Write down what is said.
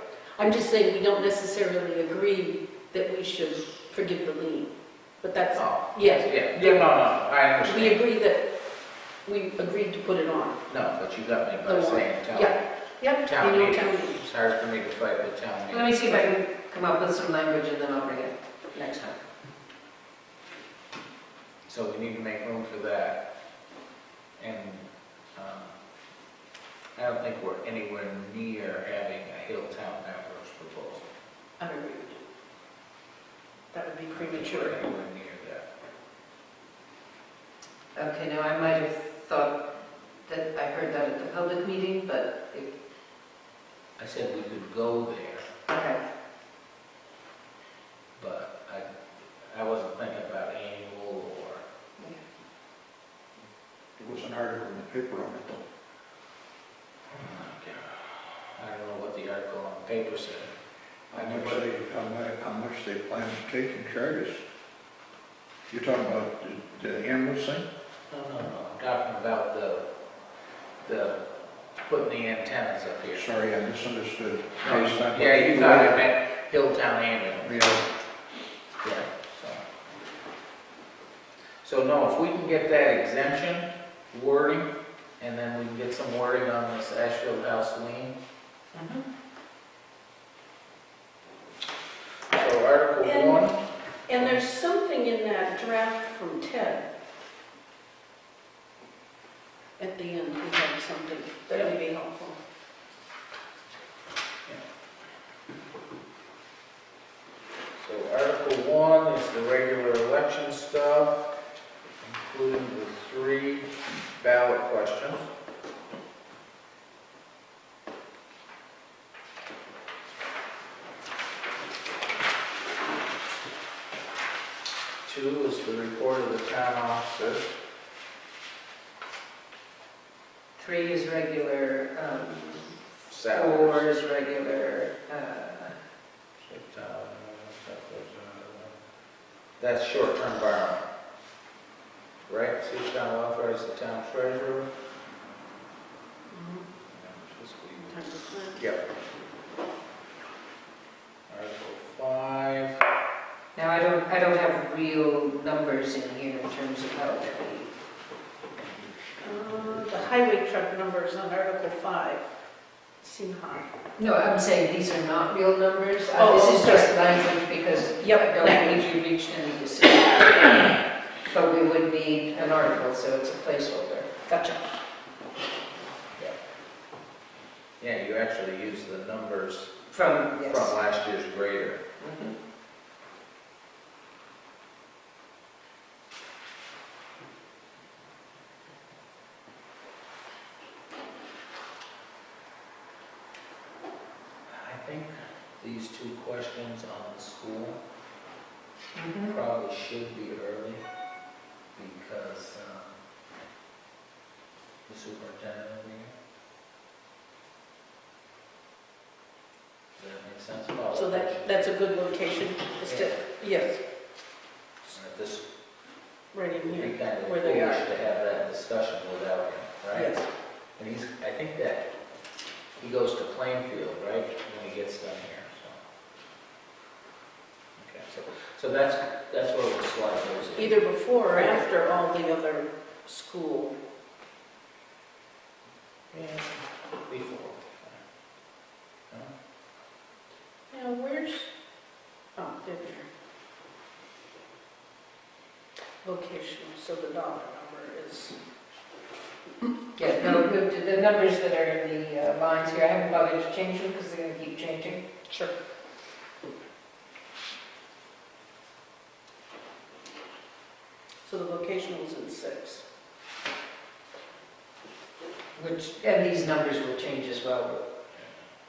I'm just saying, we don't necessarily agree that we should forgive the lien, but that's, Oh, yes. yeah, no, no, no, I We understand. agree that, we agreed to put it on. No, but you got me The by warrant. saying town, Yeah. Yep. town annual meeting. town meeting. It's hard for me to fight with town meeting. Let me see if I can come up with some language and then I'll bring it next time. So we need to make room for that. And um, I don't think we're anywhere near having a Hilltown Ambrose proposal. I don't agree with you. That would be I don't think premature. We're anywhere near Okay, now I might have thought that I heard that at the public meeting, but it, that. I said we could go there, okay, but I, I wasn't thinking about annual or, There was an article in the paper on it, though. I don't know what the article on the paper said. How much they, how much, how much they plan to take in charges. You're talking about the, the ambulance thing? No, no, no, I'm talking about the, the, putting the antennas up here. Sorry, I misunderstood. Based on- Yeah, you thought I meant Hilltown Ambulance. Yeah, Yeah, so. So no, if we can get that exemption wording, and then we can get some wording on this Ashfield House lien. Mm-hmm. So Article And- one, And there's something in that draft from Ted. At the end, he had something that would be helpful. so Article one is the regular election stuff, including the three ballot questions. Two is the report of the town officer. three is regular, um, Salaries. four is regular, uh, That's short-term borrowing. Right, see if town authorizes the town treasurer. Mm-hmm. Time to plan. Yep. Article five, now I don't, I don't have real numbers in here in terms of how it would Uh, The highway truck number is on Article 5. Seem high. be. No, I'm saying these are not real numbers. Uh, Oh, This is oh, just language because Yep, I don't language. think we reached any decision. But we would need an article, so it's a placeholder. Gotcha. yeah, you actually use the numbers From, from yes. last year's grader. Mhm. I think these two questions on the school Mhm. probably should be early because um, the superintendent will be here. Does that make sense? Follow So that, that's a good location. It's to- Yes, At this, right in it'd here. be kind of Where foolish they to are. have that discussion without him, right? Yes. And he's, I think that he goes to Plainfield, right, when he gets done here, so. Okay, so, so that's, that's where we'll slide those in. Either before or after all the other school. Yeah, Before. No? Now, where's, oh, there they are. Location, so the dollar number is, Yeah, no, the, the numbers that are in the uh, lines here, I haven't bothered to change them because they're gonna keep changing. sure. So the location was in six. Which, and these numbers will change as well.